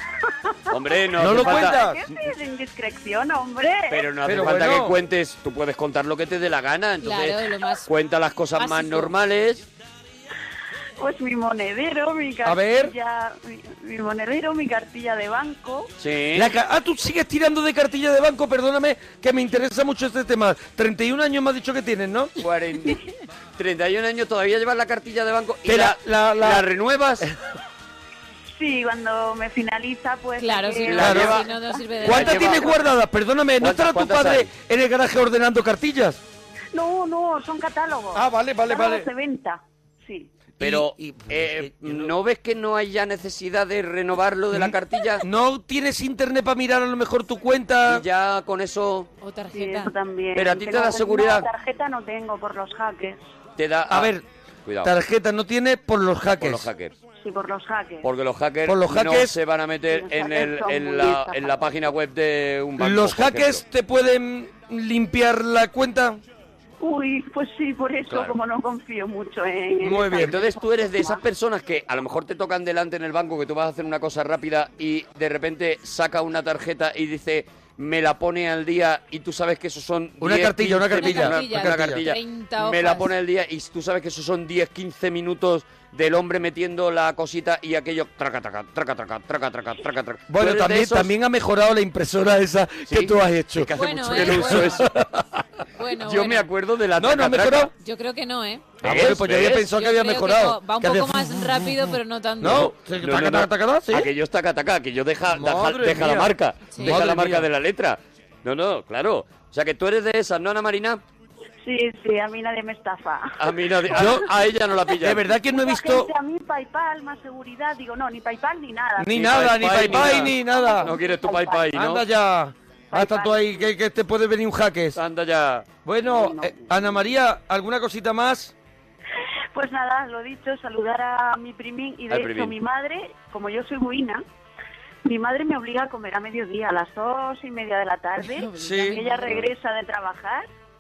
Hombre, Eh, no, No hace lo falta- cuentas. ¿Qué es indiscreción, hombre? Pero no hace Pero falta bueno. que cuentes, tú puedes contar lo que te dé la gana, entonces Claro, lo más cuenta las cosas más básico. normales. Pues mi monedero, mi cartilla, A ver. Mi, mi monedero, mi cartilla de banco. Sí. La ca- ah, tú sigues tirando de cartilla de banco, perdóname, que me interesa mucho este tema. 31 años me has dicho que tienes, ¿no? 31 años todavía llevas la cartilla de banco y Que la, la- la- la- la renuevas. Sí, cuando me finaliza, pues... Claro, eh, si no, Claro. si no, no sirve de ¿Cuántas nada. tienes guardadas? Perdóname, ¿no estará tu cuántas padre hay? en el garaje ordenando cartillas? No, no, son catálogos. Ah, vale, vale, Catálogos vale. de venta, sí. Pero, pues, eh, ¿no ves que no hay ya necesidad de renovarlo de la cartilla? Mm, ¿No tienes internet para mirar a lo mejor tu cuenta? ya con eso... O Sí, tarjeta. eso también. Pero a ti te Tengo da que- seguridad. no, tarjeta no tengo por los hackers. Te da... A ver, cuidado. tarjeta no tiene por los hackers. Por los hackers. Sí, por los hackers. Porque los hackers, Por los no hackers- se van a meter Los en, hackers el, son muy en, la, en la página web de un banco. ¿Los por hackers ejemplo. te pueden limpiar la cuenta? Uy, pues sí, por eso, Claro. como no confío mucho en... Muy bien. Entonces tú eres de esas personas que a lo mejor te tocan delante en el banco que tú vas a hacer una cosa rápida y de repente saca una tarjeta y dice me la pone al día y tú sabes que eso son Una 10, cartilla, una 15, cartilla, una una cartilla. cartilla. 30 Me la hojas. pone al día y tú sabes que eso son 10 15 minutos del hombre metiendo la cosita y aquello traca traca traca traca traca traca traca traca. Tú eres Bueno, de también, esos- también ha mejorado la impresora esa que tú has hecho. que hace Bueno, mucho que eh, no uso bueno. eso. Bueno, Yo bueno. me acuerdo de la No, no traca, ha traca. mejorado. Yo creo que no, ¿eh? Ah, bueno, pues yo había ¿Ves? pensado que Yo había creo que mejorado. no, va un Que hace- poco más rápido, pero no tanto. No, Sí, no, taca, no, no. taca, taca, sí. Aquello es taca, taca, aquello deja, deja, Madre deja la mía. marca, Sí. deja Madre la marca mía. de la letra. No, no, claro. O sea que tú eres de esas, ¿no, Ana Marina? Sí, sí, a mí nadie me estafa. A mí nadie- a, a ella no la pilla. De verdad que no he Mucha visto gente a mí PayPal, más seguridad, digo, no, ni PayPal ni nada. ni nada, ni pai, pai ni pai, nada. ni nada. No quieres tu pai pai, ¿no? Anda ya. Hasta tú ahí, que, que te puede venir un hackers. Anda ya. Bueno, eh, Ana María, ¿alguna cosita más? Pues nada, lo dicho, saludar a mi primín y de Al hecho primín. mi madre, como yo soy buina, mi madre me obliga a comer a mediodía, a las dos y media de la tarde. Sí. Ella regresa de trabajar.